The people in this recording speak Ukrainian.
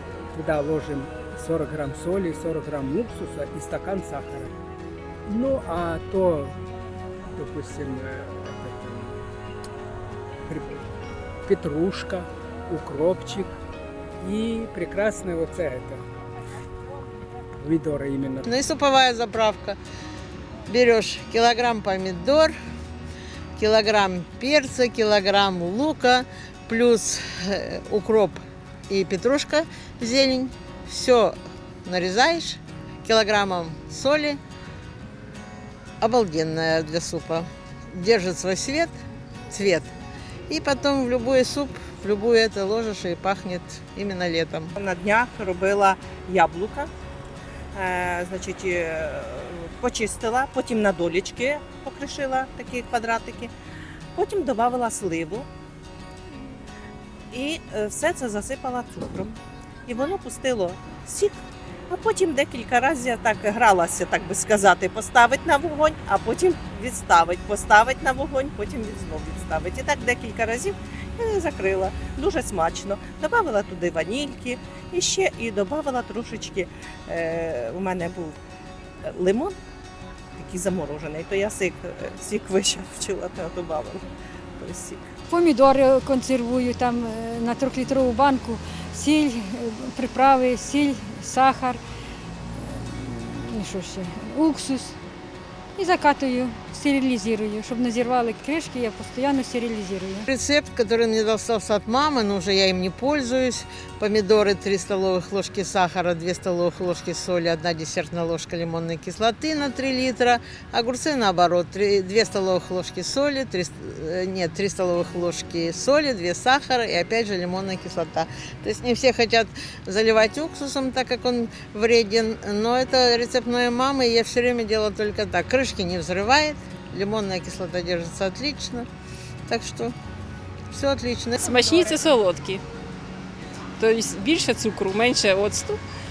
туда ложим 40 грамм соли, 40 грамм уксуса и стакан сахара. Ну, а то, допустим, э, э, петрушка, укропчик и прекрасное вот это. Помидоры именно. Ну и суповая заправка. Берешь килограмм помидор, килограмм перца, килограмм лука, плюс укроп и петрушка, зелень. Все нарезаешь килограммом соли. Обалденная для супа. Держит свой свет, цвет. И потом в любой суп, любую это ложишь и пахнет именно летом. На днях робила яблука, е, значить, е, почистила, потім на долічки покришила такі квадратики, потім додавала сливу і е, все це засипала цукром. І воно пустило сік, а потім декілька разів так гралася, так би сказати, поставить на вогонь, а потім відставить, поставить на вогонь, потім від- знов відставить. І так декілька разів і закрила. Дуже смачно. Добавила туди ванільки і ще і додавала трошечки. Е, у мене був лимон, такий заморожений, то я сік, е, сік вичавчила, то додавала. Помідори консервую там е, на трьохлітрову банку, сіль, е, приправи, сіль, сахар, е, і що ще, уксус. І закатую, стерилізую. Щоб не зірвали крышки, я постоянно стерилизирую. Рецепт, который мне достался от мамы, но уже я им не пользуюсь. Помидоры 3 столовых ложки сахара, 2 столовых ложки соли, 1 десертная ложка лимонной кислоты на 3 литра. Огурцы наоборот, 3, 2 столовых ложки соли, 3, ст- э, нет, 3 столовых ложки соли, 2 сахара и опять же лимонная кислота. То есть не все хотят заливать уксусом, так как он вреден, но это рецепт моей мамы, и я все время делала только так. Крышки не взрывает, лимонная кислота держится отлично. Так что все отлично. Смачні це солодкі. Тобто більше цукру, менше оцту,